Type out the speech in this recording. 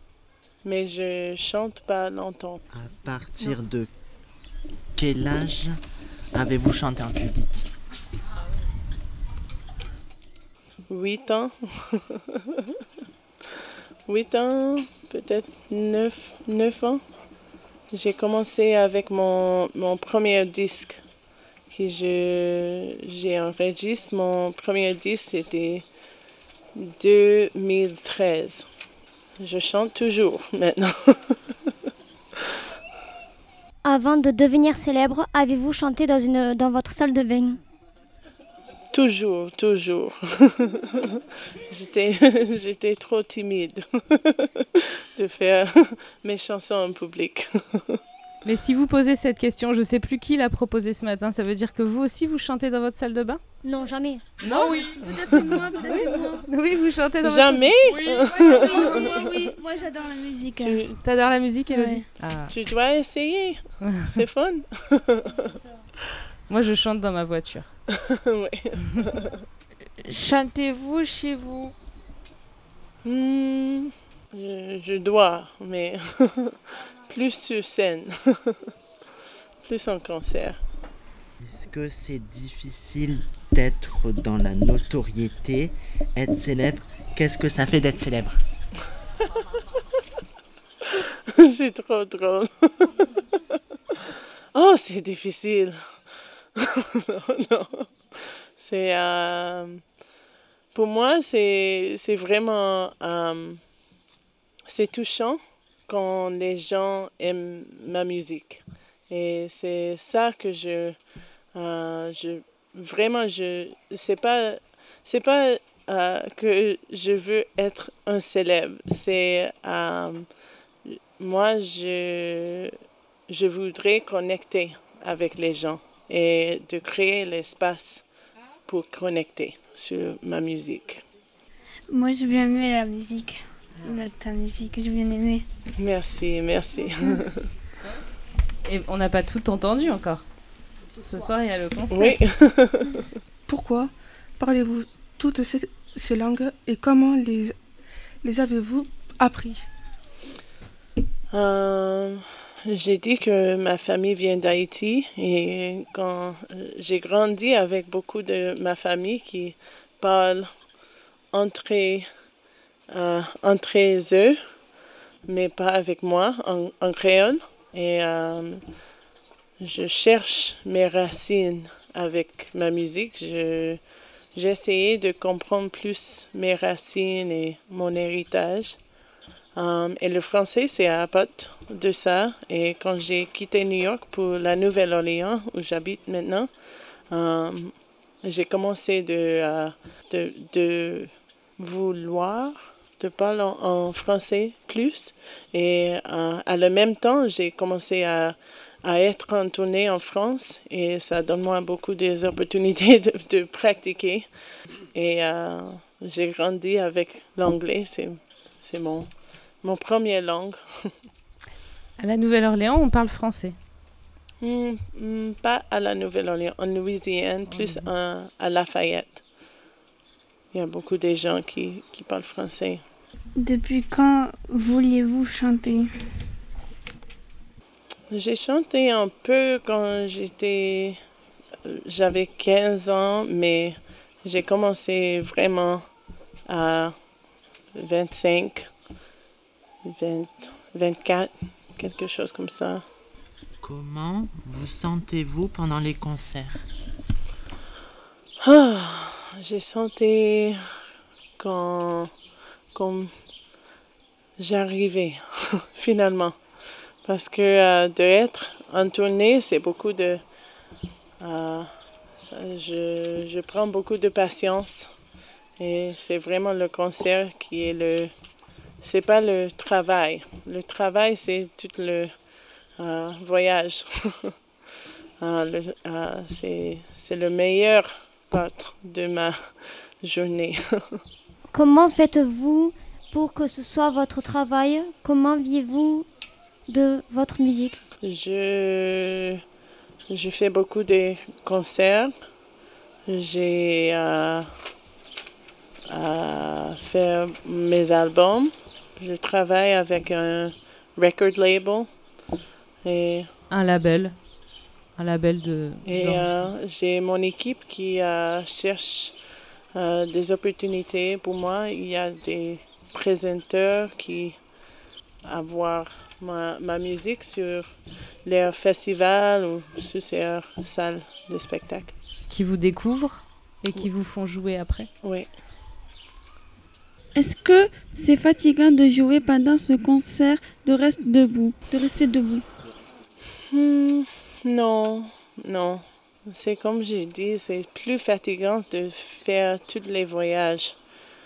Mais je chante pas longtemps. À partir de quel âge avez-vous chanté en public 8 ans. 8 ans, peut-être 9, 9 ans. J'ai commencé avec mon, mon premier disque. Que je, j'ai enregistré. Mon premier disque, c'était 2013. Je chante toujours maintenant. Avant de devenir célèbre, avez-vous chanté dans, une, dans votre salle de bain Toujours, toujours. j'étais, j'étais trop timide de faire mes chansons en public. Mais si vous posez cette question, je sais plus qui l'a proposée ce matin. Ça veut dire que vous aussi vous chantez dans votre salle de bain Non, jamais. Non, oui. Oui, vous chantez dans Jamais oui, moi j'adore la musique. tu, votre. T'adores la musique, Elodie Ouais. Ah. tu dois essayer. C'est fun. Moi, je chante dans ma voiture. Ouais. Chantez-vous chez vous Hmm, je, je dois, mais plus sur scène, plus en concert. Est-ce que c'est difficile d'être dans la notoriété, être célèbre Qu'est-ce que ça fait d'être célèbre C'est trop drôle. oh, c'est difficile. non, non. C'est. euh, pour moi, c'est c'est vraiment. euh, c'est touchant quand les gens aiment ma musique. Et c'est ça que je. euh, je vraiment, je. C'est pas. C'est pas euh, que je veux être un célèbre. C'est. euh, moi, je, je voudrais connecter avec les gens et de créer l'espace pour connecter sur ma musique. Moi j'ai bien aimé la musique. La- Ta musique, j'ai bien aimé. Merci, merci. Et on n'a pas tout entendu encore. Ce soir, il y a le concert. Oui, Pourquoi parlez-vous toutes ces, ces langues et comment les, les avez-vous appris Euh, j'ai dit que ma famille vient d'Haïti et quand euh, j'ai grandi avec beaucoup de ma famille qui parle entre, euh, entre eux, mais pas avec moi, en, en créole. Et euh, je cherche mes racines avec ma musique. Je, j'ai essayé de comprendre plus mes racines et mon héritage. Um, et le français, c'est à pote de ça. Et quand j'ai quitté New York pour la Nouvelle-Orléans, où j'habite maintenant, um, j'ai commencé de, euh, de, de vouloir de parler en, en français plus. Et euh, à le même temps, j'ai commencé à, à être en tournée en France. Et ça donne moi beaucoup des opportunités de, de pratiquer. Et euh, j'ai grandi avec l'anglais. C'est c'est mon mon premier langue. À la Nouvelle-Orléans, on parle français. Hmm, hmm, pas à la Nouvelle-Orléans, en Louisiane, plus en- à Lafayette. Il y a beaucoup de gens qui, qui parlent français. Depuis quand vouliez-vous chanter J'ai chanté un peu quand j'étais... euh, J'avais 15 ans, mais j'ai commencé vraiment à 25, 20, 24, quelque chose comme ça. Comment vous sentez-vous pendant les concerts Ah, J'ai senti quand, comme j'arrivais finalement. Parce que euh, de être en tournée, c'est beaucoup de... euh, ça- je, je prends beaucoup de patience. Et c'est vraiment le concert qui est le... C'est pas le travail. Le travail, c'est tout le euh, voyage. Euh, le- euh, c'est c'est le meilleur part de ma journée. Comment faites-vous pour que ce soit votre travail Comment vivez-vous de votre musique Je, je fais beaucoup de concerts. J'ai euh, euh, fait mes albums. Je travaille avec un record label. Et, Un label. Un label de. et d'enregistrement. euh, j'ai mon équipe qui euh, cherche euh, des opportunités pour moi. Il y a des présenteurs qui avoir ma, ma musique sur les festivals ou sur ces salles de spectacle. Qui vous découvrent et qui vous font jouer après. Oui. Est-ce que c'est fatigant de jouer pendant ce concert de reste debout, de rester debout Hmm, non, non. C'est comme j'ai dit, c'est plus fatigant de faire tous les voyages